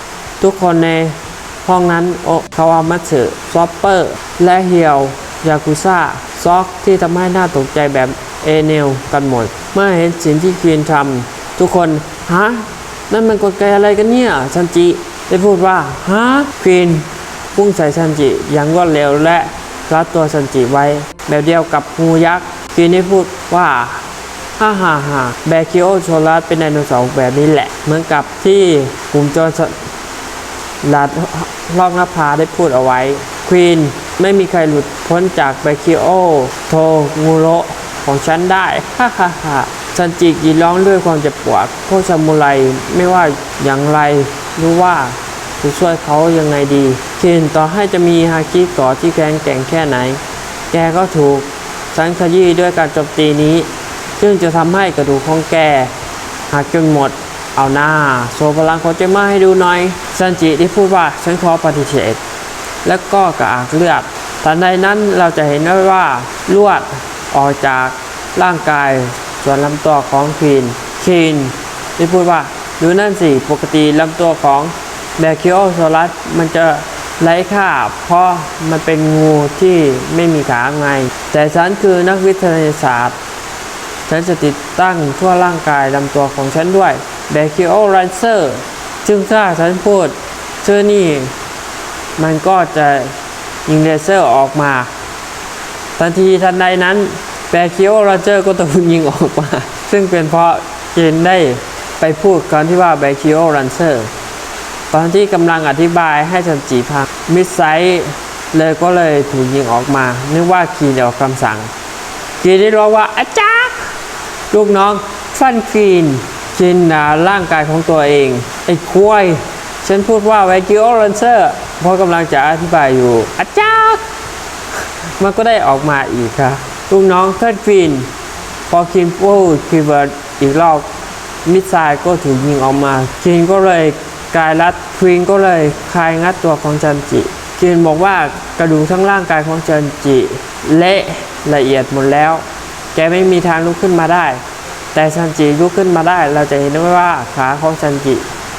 ทุกคนในห้องนั้นโอคาวามัตสึซอปเปอร์ และเฮียวยากุซ่าซอกที่ทำให้หน้าตกใจแบบเอเนลกันหมด เมื่อเห็นสิ่งที่ควีนทำทุกคน ฮะ นั่นมันกลไกอะไรกันเนี่ยซันจิ ได้พูดว่า ฮะ ควีนพุ่งใส่ซันจิอย่างรวดเร็วและรัดตัวซันจิไว้ แบบเดียวกับงูยักษ์ควีนได้พูดว่า ฮ่าฮ่าฮ่าแบคิโอโชลัสเป็นไดโนเสาร์แบบนี้แหละ เหมือนกับที่กลุ่มโจรสลัดลอกนภาได้พูดเอาไว้ ควีนไม่มีใครหลุดพ้นจากแบคิโอโทงูโรของฉันได้ ฮ่าฮ่าฮ่าซันจิกรีร้องด้วยความเจ็บปวดพวกซามูไรไม่ว่าอย่างไรรู้ว่าจะช่วยเขายังไงดีเคนต่อให้จะมีฮาคิกาะที่แข็งแกร่งแค่ไหน แกก็ถูกสันขยี้ด้วยการโจมตีนี้ ซึ่งจะทำให้กระดูกของแกหักจนหมด เอาหน้าโซพลังของเจมมาให้ดูหน่อย ซันจิได้พูดว่าฉันขอปฏิเสธ แล้วก็กระอักเลือดทันใดนั้นเราจะเห็นได้ว่าลวดออกจากร่างกายส่วนลำตัวของควีนคีนได้พูดว่าดูนั่นสิ ปกติลำตัวของแบคิโอโซลัสมันจะไร้ค่าเพราะมันเป็นงูที่ไม่มีขาไง แต่ฉันคือนักวิทยาศาสตร์ ฉันจะติดตั้งทั่วร่างกายลำตัวของฉันด้วยแบคิโอไรเซอร์ซึ่งถ้าฉันพูดเชื่อนี่ มันก็จะยิงเลเซอร์ออกมา ทันทีทันใดนั้นแบคิโอโรเจอร์ก็ต้องยิงออกมา ซึ่งเป็นเพราะเจนได้ไปพูดก่อนที่ว่าแบคิโอรันเซอร์ตอนที่กำลังอธิบายให้จันจีพังมิสไซเลยก็เลยถูกยิงออกมานึกว่าคีนออกคำสั่งคีนได้ร้องว่าอา ลูกน้องฟันคีนจินด่าร่างกายของตัวเองไอ้ควายฉันพูดว่าแบคิโอรันเซอร์พราะกำลังจะอธิบายอยู่อาจารย์มันก็ได้ออกมาอีกครับลูกน้องเทิดควีนพอคินพูดคีย์เวิร์ดอีกรอบมิสไซล์ก็ถูกยิงออกมาคินก็เลยกายรัดควีนก็เลยคลายงัดตัวของจันจิคินบอกว่ากระดูกทั้งร่างกายของจันจิ เละละเอียดหมดแล้ว แกไม่มีทางลุกขึ้นมาได้ แต่ซันจิลุกขึ้นมาได้ เราจะเห็นได้ว่าขาของซันจิ